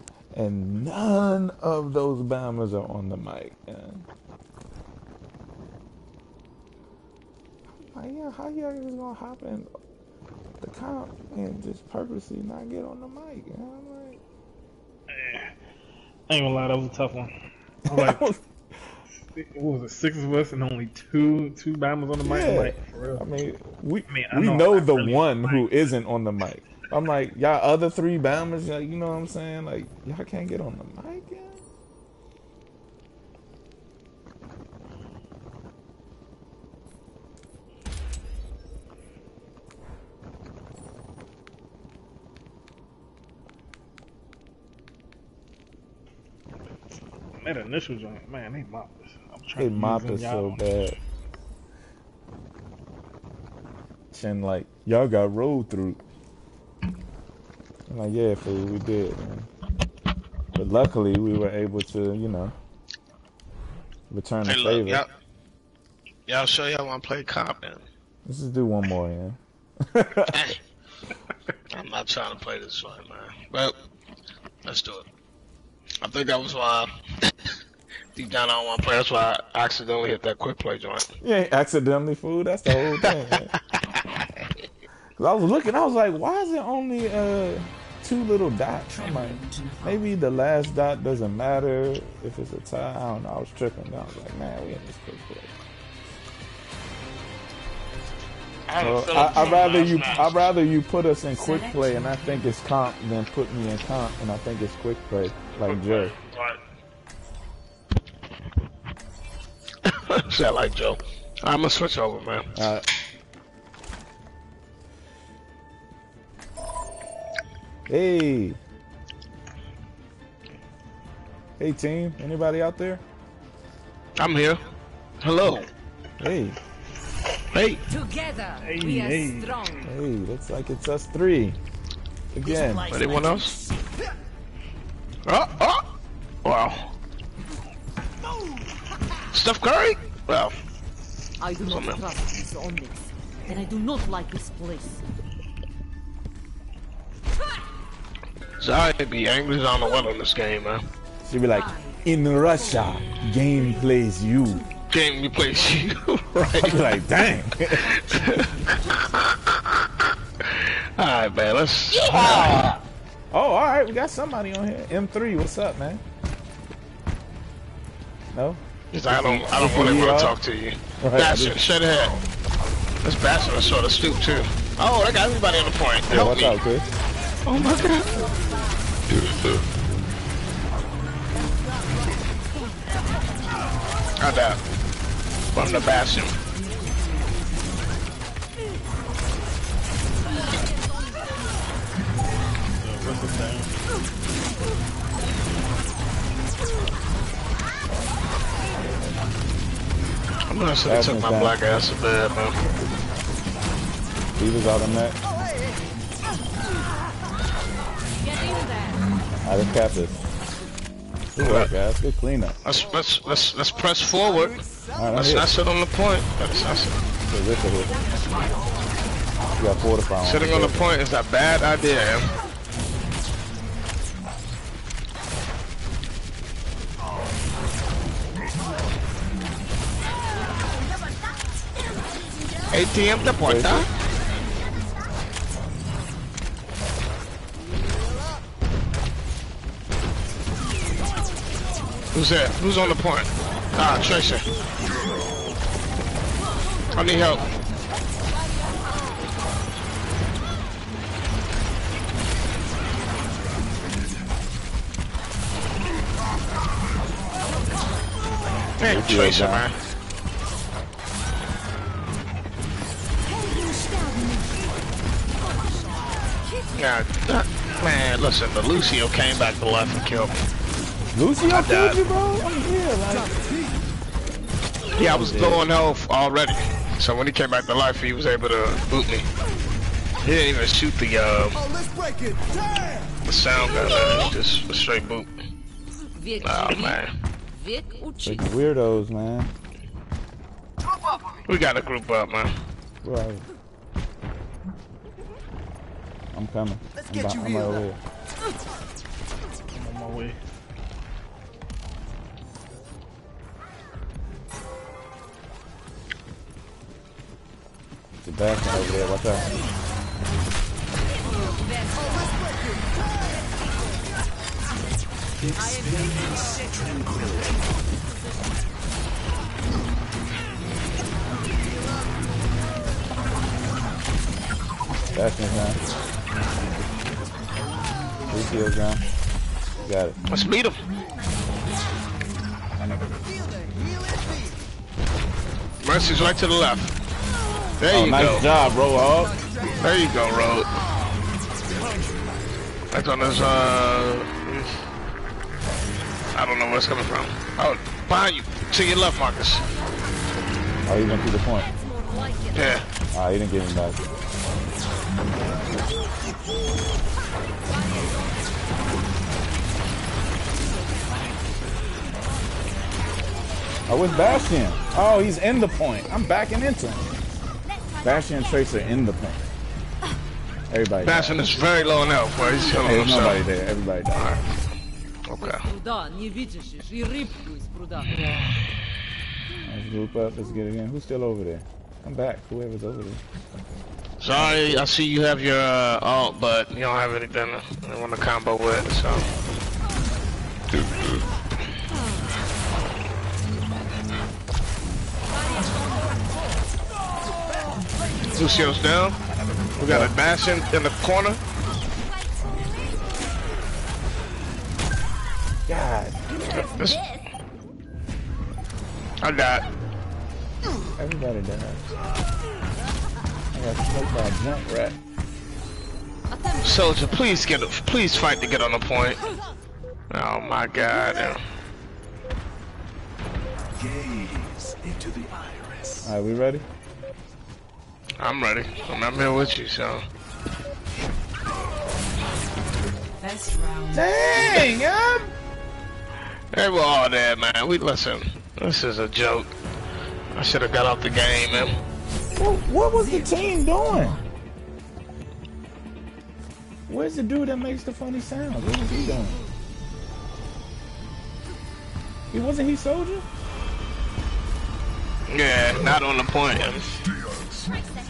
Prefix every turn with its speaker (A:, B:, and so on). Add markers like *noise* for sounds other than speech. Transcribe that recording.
A: and none of those bombers are on the mic. Man. Like, yeah, how y'all just gonna hop in the comp and just purposely not get on the mic? You know? I'm like, eh,
B: I ain't gonna lie, that was a tough one. I was like, *laughs* what was it, six of us and only two two bombers on the mic? I'm
A: Yeah.
B: like, for real.
A: I mean, we
B: I mean, I
A: we
B: know
A: know, the
B: really
A: one who isn't on the mic. I'm like, y'all other three bombers, like, you know what I'm saying? Like, y'all can't get on the mic. Yeah?
B: That initial joint, man, they mopped us. I'm trying
A: They
B: to
A: mopped us so bad. And like, y'all got rolled through. I'm like, yeah, fool, we did, man. But luckily, we were able to, you know, return the
C: look,
A: favor.
C: y'all, y'all sure y'all want to play cop, man.
A: Let's just do one more, yeah.
C: Hey, *laughs* I'm not trying to play this one, man. But let's do it. I think that was why *coughs* deep down I don't want to play. That's why I accidentally hit that quick play joint.
A: You ain't accidentally fool. That's the whole thing. *laughs* 'Cause I was looking, I was like, why is it only uh two little dots? I'm like, maybe the last dot doesn't matter if it's a tie. I don't know. I was tripping. I was like, man, we in this quick play.
C: I
A: So I, I'd rather you, I'd rather you put us in quick play, and I think it's comp, than put me in comp, and I think it's quick play, like Joe.
C: Right. *laughs* Sound like Joe. I'm gonna switch over, man.
A: Uh, hey, hey team, anybody out there?
C: I'm here. Hello.
A: Hey,
C: Hey.
D: Together,
B: Hey,
D: we are
B: hey.
D: strong.
A: hey, looks like it's us three again.
C: Anyone else? Oh, oh. Wow. Steph Curry? Well,
D: I do not
C: Someone.
D: trust these Omnics, and I do not like this place.
C: Zai be angry as I don't know what on this game, man.
A: She'd be like, in Russia, game plays you.
C: Game we play you, *laughs*
A: I'd be like, dang. *laughs*
C: Alright, man, let's.
A: oh, all right, we got somebody on here. M3, what's up, man? No?
C: Cause I don't, I don't really want to talk to you.
A: Right,
C: Bastard, shut ahead. This bastard is sort of stoop too. Oh, they got everybody on the point.
A: Yeah,
C: Help me.
A: out.
C: Oh my god. Got that. From the bastion. I'm gonna say took my black ass to bed, man.
A: He was out on that. I just capped it. Good work, guys. Good cleanup.
C: Let's let's let's let's press forward.
A: All right, I'm
C: Let's not sit on the point. That's, that's
A: Okay, Richard. You got fortify on.
C: Sitting on the point is a bad idea. ATM de puerta. Who's that? Who's on the point? Ah, Tracer. I need help. Hey, Tracer, man. Yeah, man, listen, the Lucio came back to life and killed me.
A: Lucy,
C: I
A: killed you, bro. I'm here, like.
C: Yeah, I was going off already. So when he came back to life, he was able to boot me. He didn't even shoot the uh,
E: oh,
C: the sound guy, Man. Just a straight boot. Oh man.
A: Like weirdos, man.
C: We got a group up, man.
A: Right. I'm coming.
E: Let's
A: I'm
E: get you
A: I'm Sebastian over there. Watch out. Sebastian's down. Lucio's down. Got it.
C: Let's meet him. Mercy's right to the left. There
A: oh,
C: you
A: nice
C: go.
A: Nice job, Road
C: There you go, Road. That's on his. uh... I don't know where it's coming from. Oh, behind you. To your left, Marcus.
A: Oh, you didn't the point.
C: Yeah.
A: Ah, he didn't get him back. I was Bastion. Oh, he's in the point. I'm backing into him. Bastion and Trace are in the plane. Everybody.
C: Bastion died. is very low now, where he's killing
A: hey, There's
C: himself.
A: nobody there. Everybody died.
D: Right. Okay.
A: Let's group up. Let's get it in. Who's still over there? Come back. Whoever's over there.
C: Sorry, I see you have your uh, alt, but you don't have anything I want to combo with, so. Lucio's down. We got a Bastion in the corner.
A: God.
C: This- I got.
A: Everybody died. I got smoked by a Junkrat.
C: Soldier, please get, please fight to get on the point. Oh my God.
F: Gaze into the iris.
A: Alright, we ready?
C: I'm ready. I'm, I'm here with you, so.
G: Best round.
A: Dang, I'm...
C: Hey, we're all there, man. We listen. This is a joke. I should have got off the game, man.
A: What, what was the team doing? Where's the dude that makes the funny sounds? What was he doing? He wasn't he soldier?
C: Yeah, not on the point. Man.